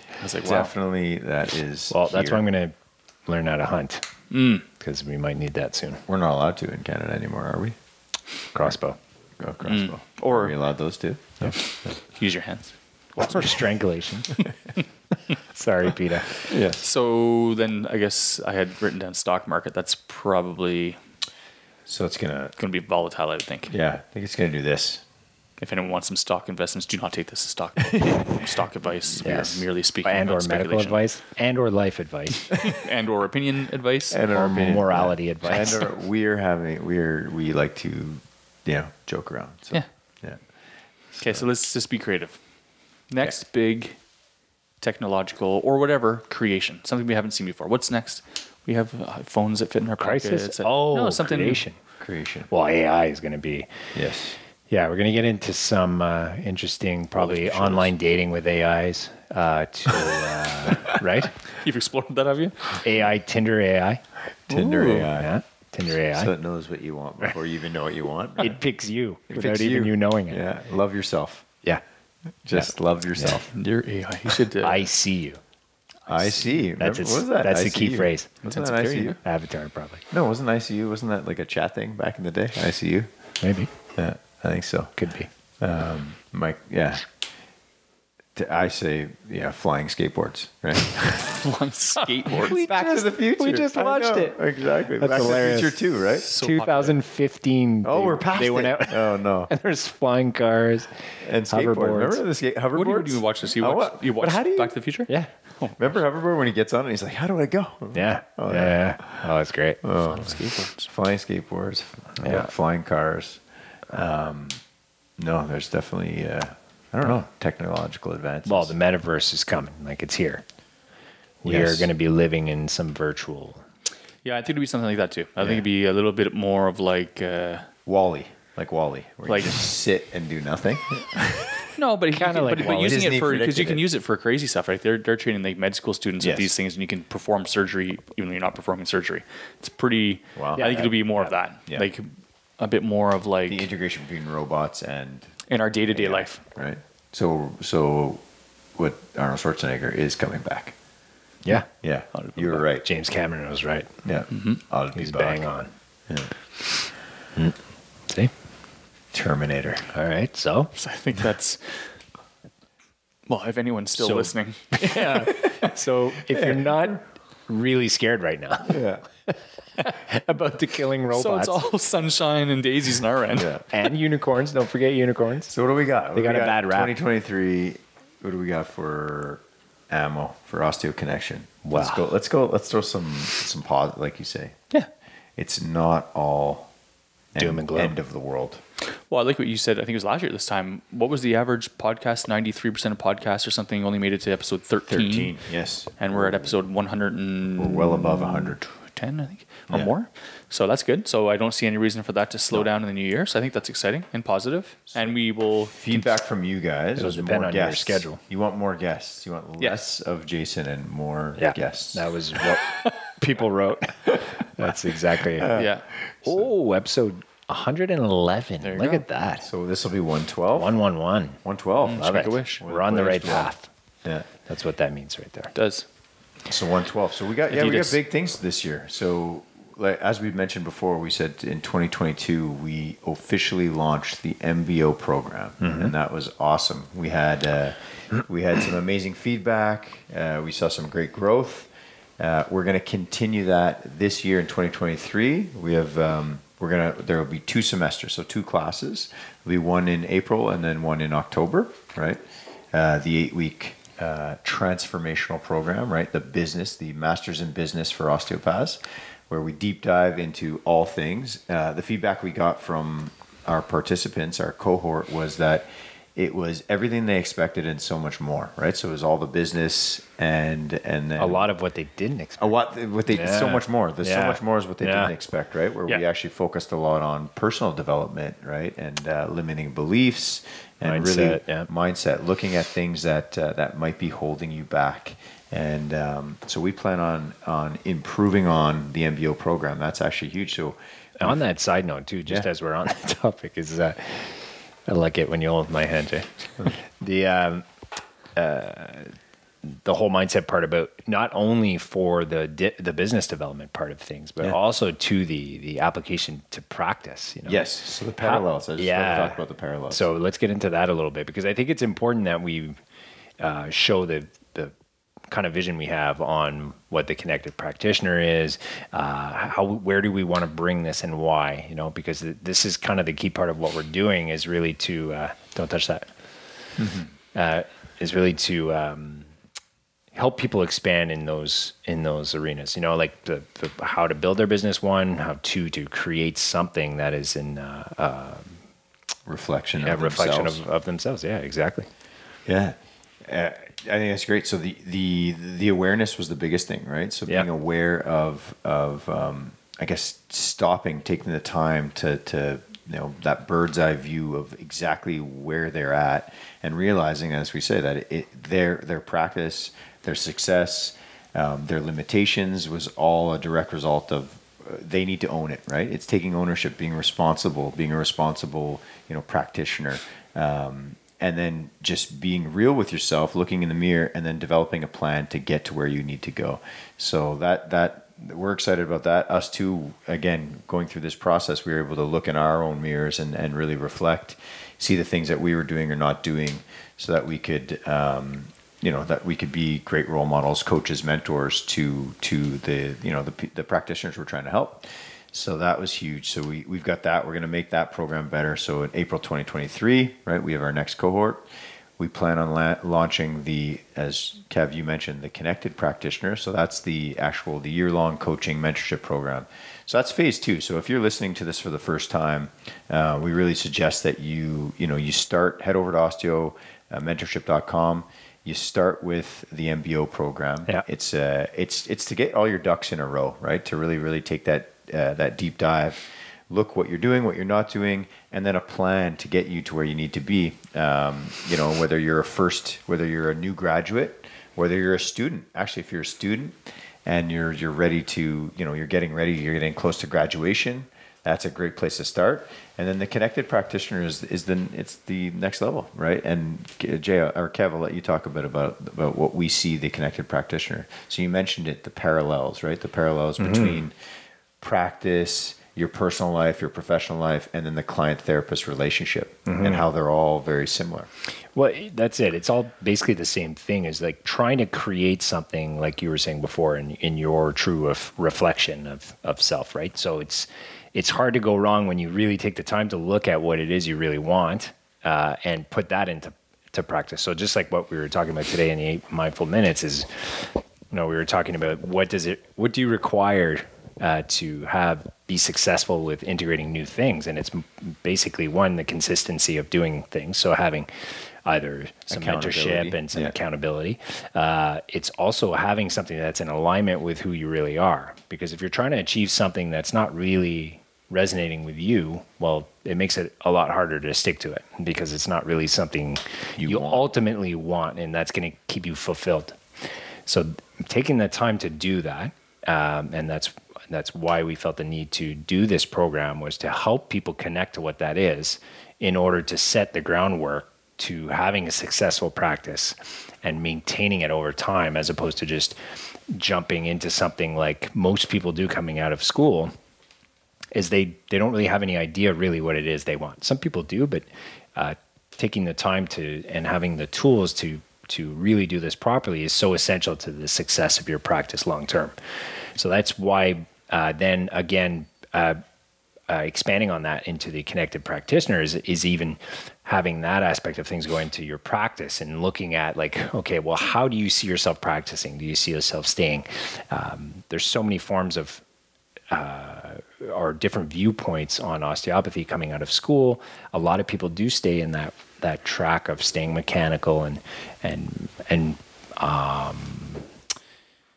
was like, wow. definitely that is. well, that's here. why I'm going to learn how to hunt Mm. because we might need that soon. We're not allowed to in Canada anymore, are we? Crossbow. Oh, crossbow. Or- are we allowed those too? Use your hands. Or strangulation. Sorry, PETA. Yes. So then I guess I had written down stock market. That's probably So it's gonna. going to be volatile. I would think. Yeah, I think it's gonna do this. If anyone wants some stock investments, do not take this as stock stock advice. We are Yes. merely speaking And on or medical speculation. advice and or life advice and or opinion advice. And our or opinion. morality And advice. our, we are having we are we like to, you know, joke around. So, Yeah. Yeah. Okay, so let's just be creative. Next big technological or whatever creation, something we haven't seen before. What's next? We have uh, phones that fit in our Crisis. pockets. Oh, no, something creation. Creation. Well, AI is going to be. Yes. Yeah, we're going to get into some uh, interesting, probably shows. online dating with AIs. Uh, to, uh, right? You've explored that, have you? AI, Tinder AI. Tinder AI. Yeah, Tinder AI. So it knows what you want before you even know what you want. it picks you without Fix even you. knowing it. Yeah. Love yourself. Yeah. Just love yourself. Dear AI, you should. Uh, I see you. I see. That's Remember- its, what was that? That's I the see key you. phrase. Wasn't That's that very ICU? Avatar, probably. No, wasn't ICU? Wasn't that like a chat thing back in the day? ICU. Maybe. Yeah, I think so. Could be. Mike, yeah. T- I say, yeah, flying skateboards. Right? flying skateboards. Back to the future. we just I watched know, it. Exactly. That's Back hilarious. to the future too, right? So popular. 2015. oh, they- we're past. They went it. out. Oh no. and there's flying cars And skateboard. Remember the skate hoverboards? What do you, what do you watch this? You Oh, watch, what? you But watch how do you- Back to the Future? Yeah. Remember hoverboard when he gets on it? He's like, "How do I go?" Yeah. Oh, yeah. yeah. Oh, it's great. Oh, skateboards. Flying skateboards. Yeah. Flying cars. Um, no, there's definitely. Uh, I don't know. Technological advances. Well, the metaverse is coming. Like it's here. We Yes. are going to be living in some virtual. Yeah, I think it'd be something like that too. I think it'd be a little bit more of like uh, Wally, like Wally, where Like- you just sit and do nothing. no, but Kinda kind of like but, but Wall-E. using Disney it for because you predicted can it. use it for crazy stuff, right? They're they're training like med school students Yes. with these things, and you can perform surgery even though you're not performing surgery. It's pretty. Wow. I think it'll be more of that, Yeah. like a bit more of like the integration between robots and in our day to day life. right. So, so what Arnold Schwarzenegger is coming back. Yeah. Yeah, you were right. James Cameron was right. Yeah, I'll be He's back. bang on. Mm. Yeah. See? Terminator. All right. So, So I think that's. Well, if anyone's still So- listening, so if you're not really scared right now Yeah, about the killing so robots it's all sunshine and daisies in our end. oh, yeah. and unicorns, don't forget unicorns. So what do we got? What They do got we a bad rap. 2023. What do we got for ammo for osteoconnection? Wow. Let's go. Let's go. Let's throw some some pause, like you say. Yeah. It's not all Doom end- and gloom. End of the world. Well, I like what you said. I think it was last year at this time. What was the average podcast? 93% of podcasts or something only made it to episode 13. Yes. And we're at episode 100 and We're well above 100. 10, I think, or Yeah. more. So that's good. So I don't see any reason for that to slow down in the new year. So I think that's exciting and positive. and we will Feedback from you guys. It'll is depend more on your guests. schedule. You want more guests. You want Yeah. less of Jason and more guests. That was what people wrote. That's exactly it. Yeah. oh, episode 111. There you Look go. at that. so this will be 112. 111. 112. Love Make it. a wish. We're on the right path. Yeah. That's what that means right there. does. So 112. So we got yeah, we Adidas. got big things this year. So like, as we mentioned before, we said in 2022 we officially launched the MBO program, and that was awesome. We had uh, we had some amazing feedback. Uh, we saw some great growth. Uh, we're going to continue that this year in 2023. We have um, we're gonna there will be two semesters, so two classes. There'll be one in April and then one in October, right? Uh, the eight week uh, transformational program, right? The business, the Masters in Business for Osteopaths, where we deep dive into all things. Uh, the feedback we got from our participants, our cohort, was that it was everything they expected and so much more, right? So it was all the business and and then A lot of what they didn't expect. a lot what they so Yeah. much more there's so Yeah. much more is what they Yeah. didn't expect right where we Yeah. actually focused a lot on personal development right and uh, limiting beliefs and Mindset, really yeah. mindset looking at things that uh, that might be holding you back and um, so we plan on on improving on the mbo program that's actually huge so On that side note, too, just Yeah. as we're on that topic, is uh, I like it when you hold my hand, Jay. the um, uh, the whole mindset part about not only for the di- the business development part of things, but Yeah. also to the the application to practice. You know, yes so the parallels i just yeah. yeah. talk about the parallels So let's get into that a little bit because I think it's important that we uh, show the the kind of vision we have on what the connected practitioner is, uh, how where do we want to bring this and why? You know, because th- this is kind of the key part of what we're doing is really to uh, don't touch that. Mm-hmm. Uh, is really to um, help people expand in those in those arenas. You know, like the, the how to build their business. One, how two to create something that is in uh, reflection yeah, of reflection themselves. of, of themselves. Yeah, exactly. Yeah. Uh, I think that's great. So the, the the awareness was the biggest thing, right? So Yeah. being aware of of um, I guess stopping, taking the time to to you know that bird's eye view of exactly where they're at, and realizing, as we say, that it their their practice, their success, um, their limitations was all a direct result of uh, they need to own it, right? It's taking ownership, being responsible, being a responsible, you know, practitioner, um, and then just being real with yourself, looking in the mirror, and then developing a plan to get to where you need to go. So that that we're excited about that. Us too. Again, going through this process, we were able to look in our own mirrors and and really reflect, see the things that we were doing or not doing, so that we could. Um, you know that we could be great role models, coaches, mentors to to the you know the, p- the practitioners we're trying to help. So that was huge. So we we've got that. We're going to make that program better. So in April 2023, right, we have our next cohort. We plan on la- launching the, as Kev you mentioned, the Connected Practitioner. So that's the actual the year long coaching mentorship program. So that's phase two. So if you're listening to this for the first time, uh, we really suggest that you you know you start head over to osteo uh, mentorship.com. You start with the MBO program. Yeah. It's uh, it's it's to get all your ducks in a row, right? To really really take that uh, that deep dive, look what you're doing, what you're not doing, and then a plan to get you to where you need to be. Um, you know, whether you're a first, whether you're a new graduate, whether you're a student. Actually, if you're a student and you're you're ready to, you know, you're getting ready, you're getting close to graduation. That's a great place to start. And then the connected practitioner is is then it's the next level, right? And Jay or Kev, I'll let you talk a bit about about what we see the connected practitioner. So you mentioned it, the parallels, right? The parallels between practice, your personal life, your professional life, and then the client therapist relationship and how they're all very similar. Well, that's it. It's all basically the same thing as like trying to create something like you were saying before in, in your true of reflection of, of self, right? So it's it's hard to go wrong when you really take the time to look at what it is you really want uh, and put that into to practice. So just like what we were talking about today in the eight mindful minutes is you know, we were talking about what does it, what do you require uh, to have be successful with integrating new things? And it's m- basically one the consistency of doing things. So having either some mentorship Accountability. and some Yeah. accountability. Uh, it's also having something that's in alignment with who you really are. Because if you're trying to achieve something that's not really resonating with you, well, it makes it a lot harder to stick to it because it's not really something you, You want. ultimately want, and that's going to keep you fulfilled. So taking the time to do that, um, and that's that's why we felt the need to do this program was to help people connect to what that is, in order to set the groundwork to having a successful practice and maintaining it over time, as opposed to just jumping into something like most people do coming out of school is they they don't really have any idea really what it is they want. Some people do, but uh, taking the time to and having the tools to to really do this properly is so essential to the success of your practice long term. So that's why uh, then again. Uh, uh, expanding on that into the connected practitioner is, is even having that aspect of things go into your practice and looking at like okay well how do you see yourself practicing do you see yourself staying um, there's so many forms of or different viewpoints on osteopathy coming out of school. A lot of people do stay in that that track of staying mechanical and and and um,